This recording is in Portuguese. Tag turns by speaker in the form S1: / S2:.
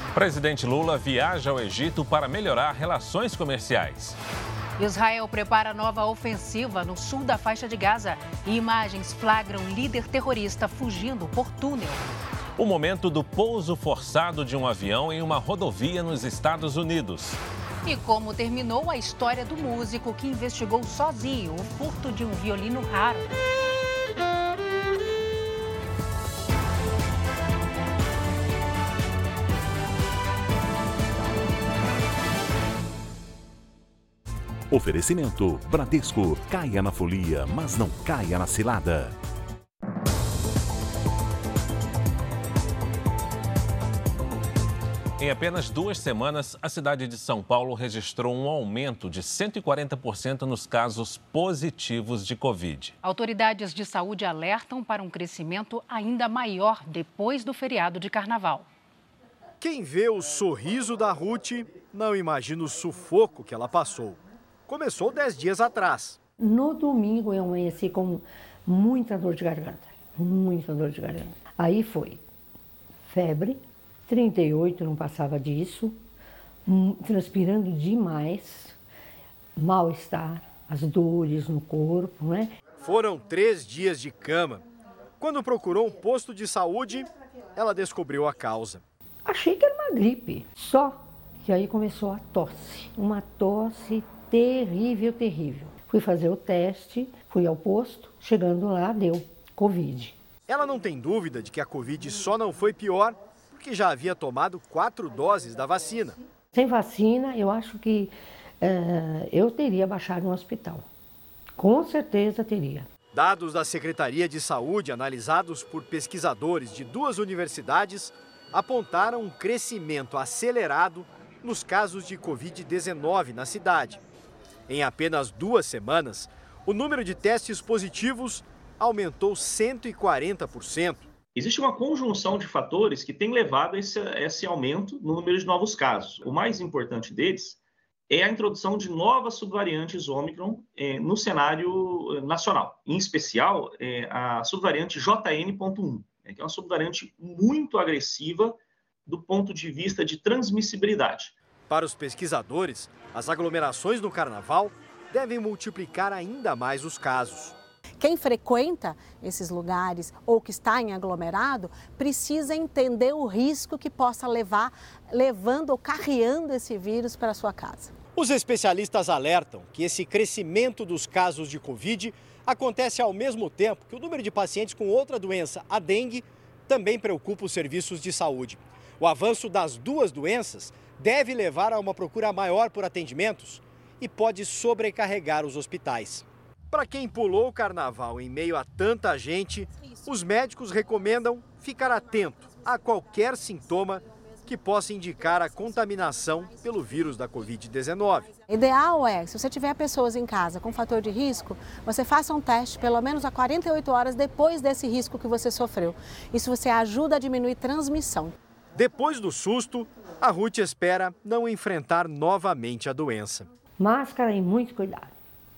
S1: Presidente Lula viaja ao Egito para melhorar relações comerciais.
S2: Israel prepara nova ofensiva no sul da faixa de Gaza e imagens flagram líder terrorista fugindo por túnel.
S1: O momento do pouso forçado de um avião em uma rodovia nos Estados Unidos.
S2: E como terminou a história do músico que investigou sozinho o furto de um violino raro.
S3: Oferecimento Bradesco. Caia na folia, mas não caia na cilada.
S1: Em apenas duas semanas, a cidade de São Paulo registrou um aumento de 140% nos casos positivos de Covid.
S2: Autoridades de saúde alertam para um crescimento ainda maior depois do feriado de carnaval.
S4: Quem vê o sorriso da Ruth não imagina o sufoco que ela passou começou dez dias atrás.
S5: No domingo eu amanheci com muita dor de garganta, muita dor de garganta. Aí foi febre, 38, não passava disso, hum, transpirando demais, mal-estar, as dores no corpo, né?
S4: Foram três dias de cama. Quando procurou um posto de saúde, ela descobriu a causa.
S5: Achei que era uma gripe, só que aí começou a tosse, uma tosse terrível, terrível. Fui fazer o teste, fui ao posto, chegando lá, deu Covid.
S4: Ela não tem dúvida de que a Covid só não foi pior porque já havia tomado quatro doses da vacina.
S5: Sem vacina, eu acho que uh, eu teria baixado no hospital. Com certeza teria.
S4: Dados da Secretaria de Saúde, analisados por pesquisadores de duas universidades, apontaram um crescimento acelerado nos casos de Covid-19 na cidade. Em apenas duas semanas, o número de testes positivos aumentou 140%.
S6: Existe uma conjunção de fatores que tem levado a esse, esse aumento no número de novos casos. O mais importante deles é a introdução de novas subvariantes Omicron eh, no cenário nacional, em especial eh, a subvariante JN.1, né, que é uma subvariante muito agressiva do ponto de vista de transmissibilidade.
S4: Para os pesquisadores, as aglomerações no carnaval devem multiplicar ainda mais os casos.
S7: Quem frequenta esses lugares ou que está em aglomerado precisa entender o risco que possa levar, levando ou carreando esse vírus para sua casa.
S4: Os especialistas alertam que esse crescimento dos casos de Covid acontece ao mesmo tempo que o número de pacientes com outra doença, a dengue, também preocupa os serviços de saúde. O avanço das duas doenças deve levar a uma procura maior por atendimentos e pode sobrecarregar os hospitais. Para quem pulou o carnaval em meio a tanta gente, os médicos recomendam ficar atento a qualquer sintoma que possa indicar a contaminação pelo vírus da Covid-19.
S7: Ideal é, se você tiver pessoas em casa com fator de risco, você faça um teste pelo menos a 48 horas depois desse risco que você sofreu. Isso você ajuda a diminuir transmissão.
S4: Depois do susto, a Ruth espera não enfrentar novamente a doença.
S5: Máscara e muito cuidado,